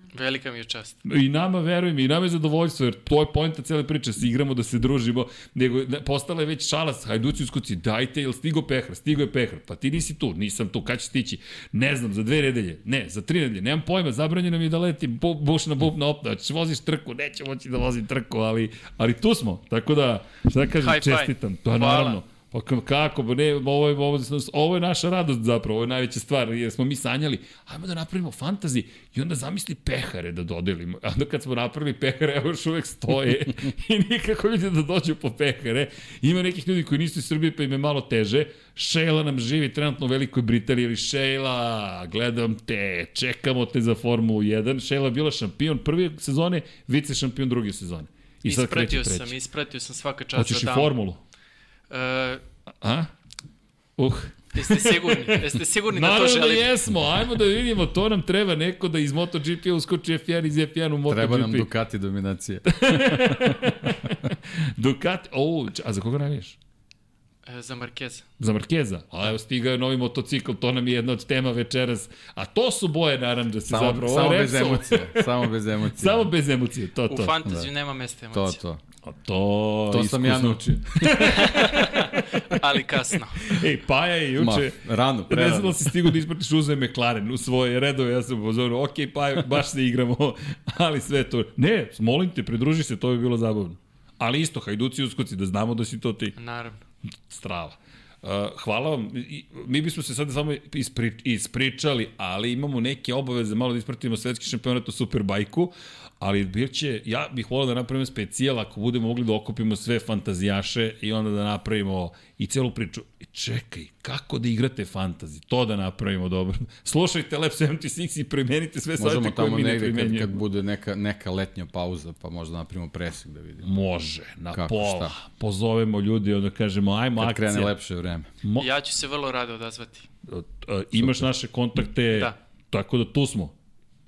Velika mi je čast. I nama, verujem, i nama je zadovoljstvo, jer to je pojenta cele priče, se igramo da se družimo, nego postala je već šalas, hajduci uskuci, dajte, jel stigo pehar, stigo je pehar, pa ti nisi tu, nisam tu, kad će stići? Ne znam, za dve nedelje, ne, za tri nedelje, nemam pojma, zabranjeno mi je da letim bu, buš na bub na opna, hoćeš voziš trku, neće moći da vozim trku, ali, ali tu smo, tako da, šta da kažem, High čestitam, to je naravno. Pa kako, ne, ovo je, ovo, ovo je naša radost zapravo, ovo je najveća stvar, jer smo mi sanjali, ajmo da napravimo fantazi i onda zamisli pehare da dodelimo. A onda kad smo napravili pehare, evo još uvek stoje i nikako ljudi da dođu po pehare. Ima nekih ljudi koji nisu iz Srbije pa im je malo teže. Šejla nam živi trenutno u Velikoj Britaniji, ali Šejla, gledam te, čekamo te za Formulu 1. Šejla je bila šampion prve sezone, vice šampion druge sezone. I sad ispratio sam, ispratio sam svaka čast Hoćeš i formulu? Uh, A? Uh. Jeste sigurni? Jeste sigurni da to želite? Naravno da jesmo, ajmo da vidimo, to nam treba neko da iz MotoGP uskoči F1 iz F1 u MotoGP. Treba nam Ducati dominacije. Ducati, o, a za koga navijaš? E, za Markeza. Za Markeza. A evo stiga je novi motocikl, to nam je jedna od tema večeras. A to su boje naranđa se samo, zapravo. Samo bez emocije. Samo bez emocije. samo bez emocije, to, to. U fantaziju da. nema mesta emocije. To, to. A to, to sam ja naučio. Ali kasno. Ej, Paja je juče... Ma, rano, pre Ne znam da si stigu da ispratiš uzme McLaren u svoje redove, ja sam upozorio, ok, Paja, baš se igramo, ali sve to... Ne, molim te, pridruži se, to bi bilo zabavno. Ali isto, hajduci uskoci, da znamo da si to ti. Naravno. Strava. Uh, hvala vam. Mi bismo se sad samo ispri, ispričali, ali imamo neke obaveze malo da ispratimo svetski šampionat u Superbajku, ali biće, ja bih volao da napravimo specijal ako budemo mogli da okupimo sve fantazijaše i onda da napravimo i celu priču. I čekaj, kako da igrate fantazi? To da napravimo dobro. Slušajte Lab 76 i primenite sve savjete koje mi ne primenjujemo. Kad, kad bude neka, neka letnja pauza, pa možda napravimo presik da vidimo. Može, na kako, pola. Šta? Pozovemo ljudi, onda kažemo, ajmo kad akcija. Kad krene lepše vreme. Mo ja ću se vrlo rado odazvati. Uh, imaš Super. naše kontakte, da. tako da tu smo.